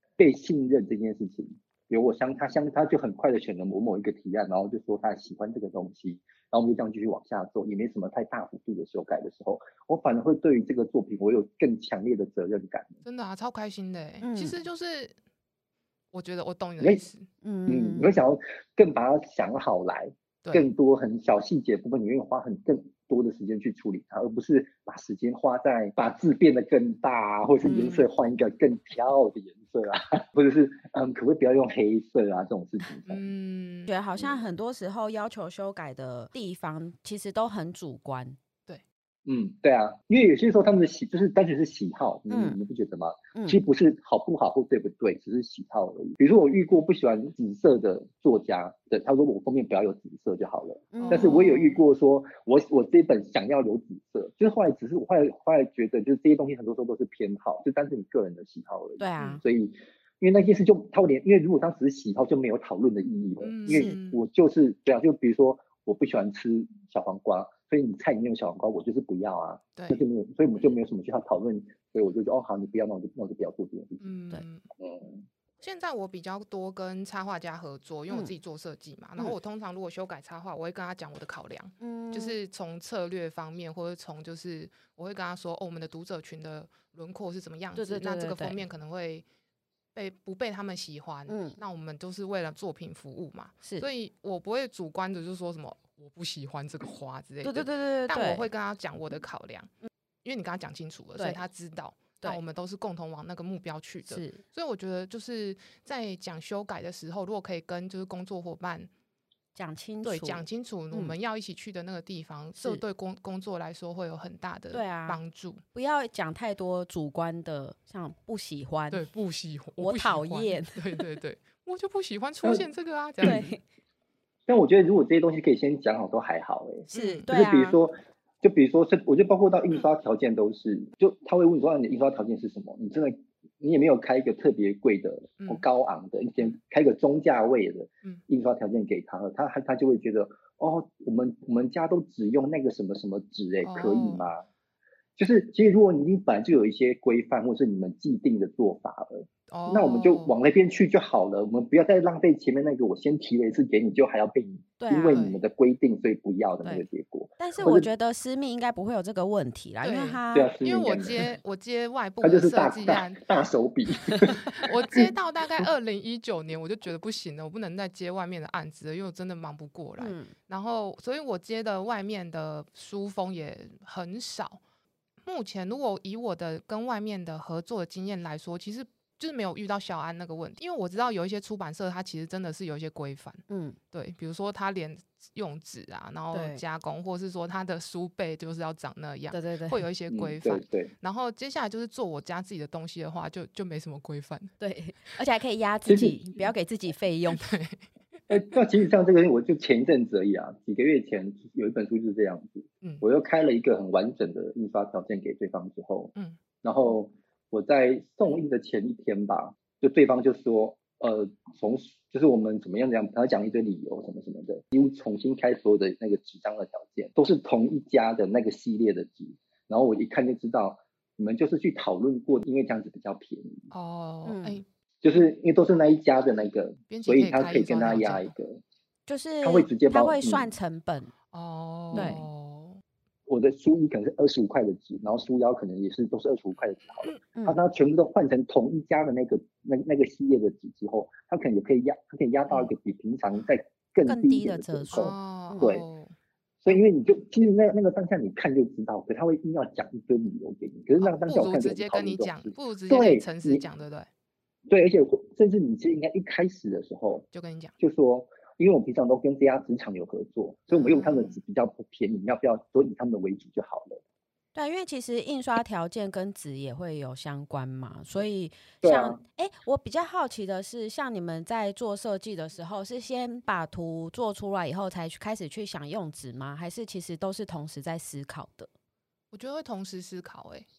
被信任这件事情，比如我相他相他就很快的选了某某一个提案，然后就说他喜欢这个东西，然后我们就这样继续往下做，也没什么太大幅度的修改的时候，我反而会对于这个作品我有更强烈的责任感。真的啊，超开心的欸、其嗯实就是我觉得我懂你的没意思，嗯，嗯你会想要更把它想好来，对，更多很小细节部分，你愿意花很更多的时间去处理它，而不是把时间花在把字变得更大啊，或者是颜色嗯换一个更漂亮的颜色啊，或者是嗯，可不可以不要用黑色啊这种事情上。嗯觉，得好像很多时候要求修改的地方其实都很主观，嗯，对啊，因为有些时候他们的喜就是单纯是喜好，你嗯你们不觉得吗？嗯其实不是好不好或对不对，只是喜好而已。比如说我遇过不喜欢紫色的作家的，他说我封面不要有紫色就好了。嗯但是我也有遇哦过说，我我这一本想要有紫色，就是后来只是我后来后来觉得，就是这些东西很多时候都是偏好，就单纯你个人的喜好而已。对啊，所以因为那件事就他会连，因为如果当时喜好就没有讨论的意义了，因为嗯我就是对啊，就比如说我不喜欢吃小黄瓜，所以你菜里面有小黄瓜，我就是不要啊，对那，就没有，所以我们就没有什么需要讨论，所以我就说哦好，你不要，那我就那我就不要做这件事情。嗯，对嗯，现在我比较多跟插画家合作，因为我嗯自己做设计嘛。然后我通常如果修改插画，我会跟他讲我的考量，嗯就是从策略方面，或者从就是我会跟他说，哦，我们的读者群的轮廓是怎么样子，对对对那这对个对封面可能会被不被他们喜欢，嗯那我们都是为了作品服务嘛，是，所以我不会主观的就说什么我不喜欢这个花之类的，对对对对对，但我对会跟他讲我的考量，因为你跟他讲清楚了，所以对他知道。那对我们都是共同往那个目标去的，是所以我觉得就是在讲修改的时候，如果可以跟就是工作伙伴讲清楚，对讲清楚我嗯们要一起去的那个地方，这是对工工作来说会有很大的对啊帮助。不要讲太多主观的，像不喜欢，对，不喜欢，我不喜讨欢厌对对 对，我就不喜欢出但现这个啊，这样子。对，但我觉得如果这些东西可以先讲好，都还好哎、是，嗯对就是啊，比如说，就比如说是，我就包括到印刷条件都是，就他会问你说，啊你的印刷条件是什么？你真的你也没有开一个特别贵的、嗯或高昂的，你先开一个中价位的嗯印刷条件给他了，他他他就会觉得，哦，我们我们家都只用那个什么什么纸、欸，哦可以吗？就是其实如果你已经本来就有一些规范，或是你们既定的做法了，哦，那我们就往那边去就好了，我们不要再浪费前面那个我先提了一次给你，就还要被你。对因为啊。你们的规定，所以不要的那对个结果。但是或我者觉得私密应该不会有这个问题啦，因为对他对啊，是因为敏我感的 接我接外部他就的是设大计大案，大手笔，我接到 大概二零一九年，我就觉得不行了，我不能再接外面的案子了，因为我真的忙不过来。嗯然后，所以我接的外面的书风也很少。目前，如果以我的跟外面的合作的经验来说，其实就是没有遇到小安那个问题，因为我知道有一些出版社，它其实真的是有一些规范，嗯，对，比如说它连用纸啊，然后对加工，或是说它的书背就是要长那样对，对对，会有一些嗯规对范。对，然后接下来就是做我家自己的东西的话，就就没什么规范。对，而且还可以压自其实己，不要给自己费用。 哎，那其实像这个，我就前一阵子而已啊，几个月前有一本书就是这样子，嗯我又开了一个很完整的印刷条件给对方之后，嗯，然后我在送印的前一天吧，就对方就说，呃，从就是我们怎么样怎么样，他讲一堆理由什么什么的，几乎重新开所有的那个纸张的条件，都是同一家的那个系列的纸，然后我一看就知道，你们就是去讨论过，因为这样子比较便宜，哦，哎、嗯就是因为都是那一家的那个，编辑所以他可可以以开印刷跟他条压件一个。就是他会直接他帮会嗯算成本，哦，对我的书衣可能是二十五块的纸，然后书腰可能也是都是二十五块的纸好了。嗯他当全部都换成同一家的那个那那个系列的纸之后，他可能也可以压，他可以压到嗯一个比平常再更更低低一点的折折扣扣。哦，对哦所以因为你就其实那那个当下你看就知道，可他会硬要讲一堆理由给你。可是那哦个当下不我如看就直很接讨跟厌你这种讲，事不如直接跟你对诚实你讲，对不对？对，而且甚至你其实应该一开始的时候就跟你讲，就说，因为我们平常都跟这家纸厂有合作，所以我们用他嗯们的纸比较不便宜，要不要都以他们为主就好了。对，啊因为其实印刷条件跟纸也会有相关嘛，所以对像啊哎、我比较好奇的是，像你们在做设计的时候，是先把图做出来以后才去开始去想用纸吗？还是其实都是同时在思考的？我觉得会同时思考、哎，